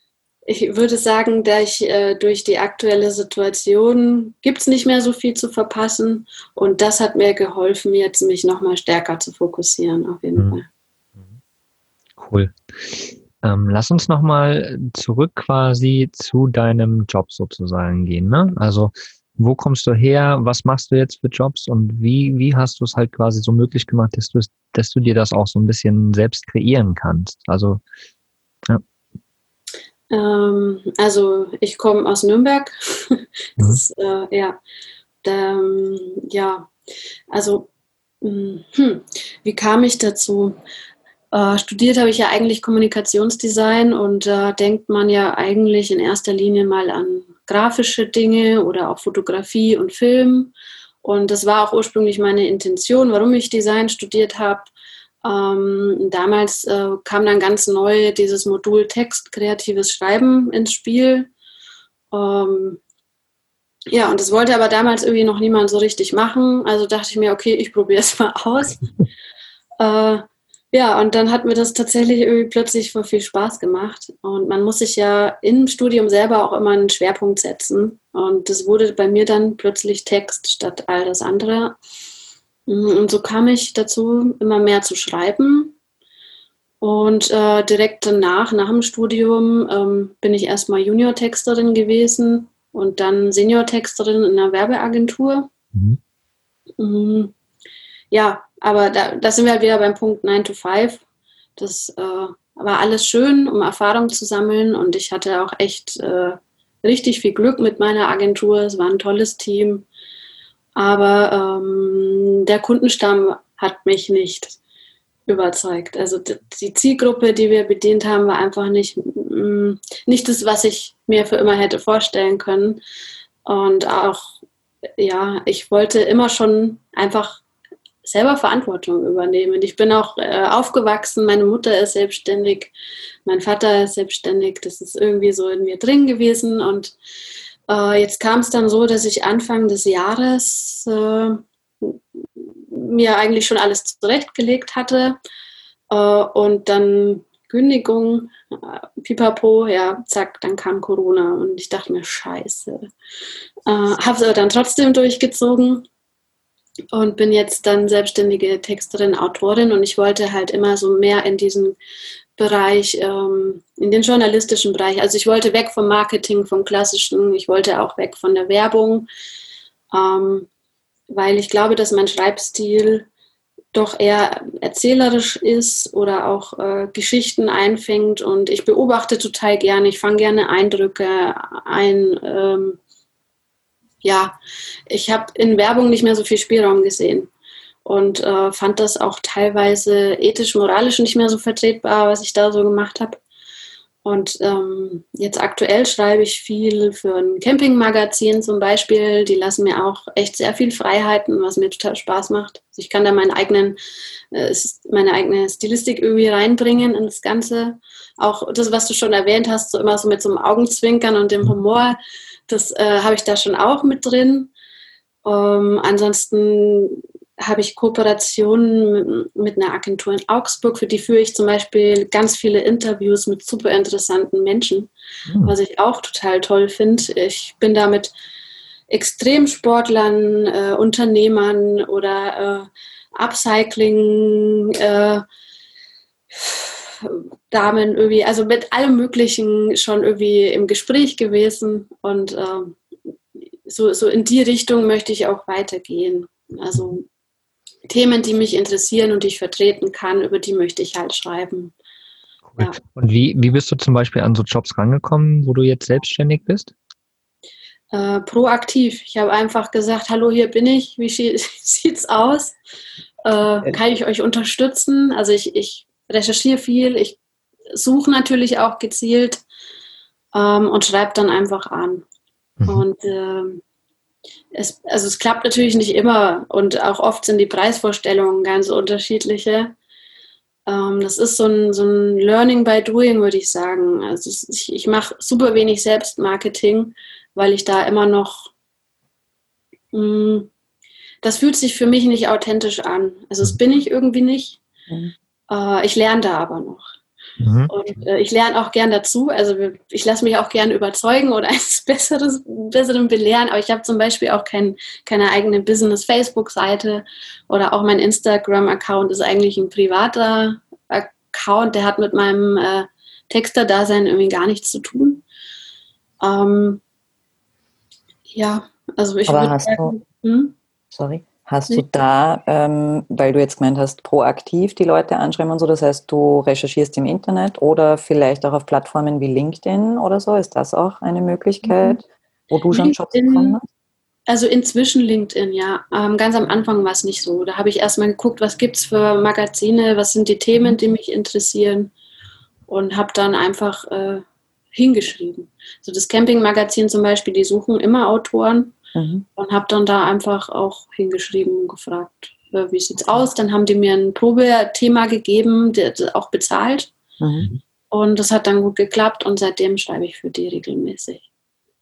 ich würde sagen, da ich äh, durch die aktuelle Situation gibt es nicht mehr so viel zu verpassen und das hat mir geholfen, jetzt mich nochmal stärker zu fokussieren, auf jeden mhm. Fall. Cool. Ähm, lass uns nochmal zurück quasi zu deinem Job sozusagen gehen. Ne? Also wo kommst du her? Was machst du jetzt für Jobs und wie, wie hast du es halt quasi so möglich gemacht, dass du, dass du dir das auch so ein bisschen selbst kreieren kannst? Also, ja. Ähm, also ich komme aus Nürnberg. das ist, äh, ja, ähm, ja, also hm, hm, wie kam ich dazu? Äh, studiert habe ich ja eigentlich Kommunikationsdesign und da äh, denkt man ja eigentlich in erster Linie mal an grafische Dinge oder auch Fotografie und Film. Und das war auch ursprünglich meine Intention, warum ich Design studiert habe. Ähm, damals äh, kam dann ganz neu dieses Modul Text, kreatives Schreiben ins Spiel. Ähm, ja, und das wollte aber damals irgendwie noch niemand so richtig machen. Also dachte ich mir, okay, ich probiere es mal aus. äh, ja, und dann hat mir das tatsächlich irgendwie plötzlich voll viel Spaß gemacht. Und man muss sich ja im Studium selber auch immer einen Schwerpunkt setzen. Und das wurde bei mir dann plötzlich Text statt all das andere. Und so kam ich dazu, immer mehr zu schreiben. Und äh, direkt danach, nach dem Studium, ähm, bin ich erstmal Junior-Texterin gewesen und dann Senior-Texterin in einer Werbeagentur. Mhm. Mhm. Ja, aber da, da sind wir halt wieder beim Punkt 9 to 5. Das äh, war alles schön, um Erfahrung zu sammeln. Und ich hatte auch echt äh, richtig viel Glück mit meiner Agentur. Es war ein tolles Team. Aber ähm, der Kundenstamm hat mich nicht überzeugt. Also die Zielgruppe, die wir bedient haben, war einfach nicht, mm, nicht das, was ich mir für immer hätte vorstellen können. Und auch, ja, ich wollte immer schon einfach selber Verantwortung übernehmen. Ich bin auch äh, aufgewachsen, meine Mutter ist selbstständig, mein Vater ist selbstständig, das ist irgendwie so in mir drin gewesen. Und äh, jetzt kam es dann so, dass ich Anfang des Jahres äh, mir eigentlich schon alles zurechtgelegt hatte. Äh, und dann Kündigung, äh, pipapo, ja, zack, dann kam Corona. Und ich dachte mir, scheiße. Äh, Habe es aber dann trotzdem durchgezogen und bin jetzt dann selbstständige Texterin, Autorin und ich wollte halt immer so mehr in diesen Bereich, ähm, in den journalistischen Bereich. Also ich wollte weg vom Marketing, vom klassischen, ich wollte auch weg von der Werbung, ähm, weil ich glaube, dass mein Schreibstil doch eher erzählerisch ist oder auch äh, Geschichten einfängt und ich beobachte total gerne, ich fange gerne Eindrücke ein. Ähm, ja, ich habe in Werbung nicht mehr so viel Spielraum gesehen und äh, fand das auch teilweise ethisch, moralisch nicht mehr so vertretbar, was ich da so gemacht habe. Und ähm, jetzt aktuell schreibe ich viel für ein Campingmagazin zum Beispiel. Die lassen mir auch echt sehr viel Freiheiten, was mir total Spaß macht. Also ich kann da meinen eigenen, äh, meine eigene Stilistik irgendwie reinbringen in das Ganze. Auch das, was du schon erwähnt hast, so immer so mit so einem Augenzwinkern und dem Humor das äh, habe ich da schon auch mit drin. Ähm, ansonsten habe ich Kooperationen mit, einer Agentur in Augsburg, für die führe ich zum Beispiel ganz viele Interviews mit super interessanten Menschen, mhm. was ich auch total toll finde. Ich bin da mit Extremsportlern, äh, Unternehmern oder äh, Upcycling, äh, Damen irgendwie, also mit allem Möglichen schon irgendwie im Gespräch gewesen und ähm, so, so in die Richtung möchte ich auch weitergehen. Also Themen, die mich interessieren und die ich vertreten kann, über die möchte ich halt schreiben. Cool. Ja. Und wie, wie bist du zum Beispiel an so Jobs rangekommen, wo du jetzt selbstständig bist? Äh, proaktiv. Ich habe einfach gesagt, hallo, hier bin ich, wie sieht's aus? Äh, kann ich euch unterstützen? Also ich, ich recherchiere viel, ich suche natürlich auch gezielt ähm, und schreibe dann einfach an. Mhm. Und äh, es, also es klappt natürlich nicht immer und auch oft sind die Preisvorstellungen ganz unterschiedliche. Ähm, das ist so ein, so ein Learning by Doing, würde ich sagen. Also ich, ich mache super wenig Selbstmarketing, weil ich da immer noch mh, hm, das fühlt sich für mich nicht authentisch an. Also das bin ich irgendwie nicht. Mhm. Äh, ich lerne da aber noch. Mhm. Und äh, ich lerne auch gern dazu. Also ich lasse mich auch gern überzeugen oder eines Besseres, Besseren belehren. Aber ich habe zum Beispiel auch kein, keine eigene Business-Facebook-Seite oder auch mein Instagram-Account ist eigentlich ein privater Account. Der hat mit meinem äh, Texter-Dasein irgendwie gar nichts zu tun. Ähm, ja, also ich würde sagen, hm? sorry. Hast du da, ähm, weil du jetzt gemeint hast, proaktiv die Leute anschreiben und so, das heißt, du recherchierst im Internet oder vielleicht auch auf Plattformen wie LinkedIn oder so? Ist das auch eine Möglichkeit, mhm. wo du schon Jobs bekommen hast? Also inzwischen LinkedIn, ja. Ähm, ganz am Anfang war es nicht so. Da habe ich erstmal geguckt, was gibt es für Magazine, was sind die Themen, die mich interessieren und habe dann einfach äh, hingeschrieben. So das Camping-Magazin zum Beispiel, die suchen immer Autoren Mhm. Und habe dann da einfach auch hingeschrieben und gefragt, äh, wie sieht's aus? Dann haben die mir ein Probethema gegeben, auch bezahlt. Mhm. Und das hat dann gut geklappt und seitdem schreibe ich für die regelmäßig.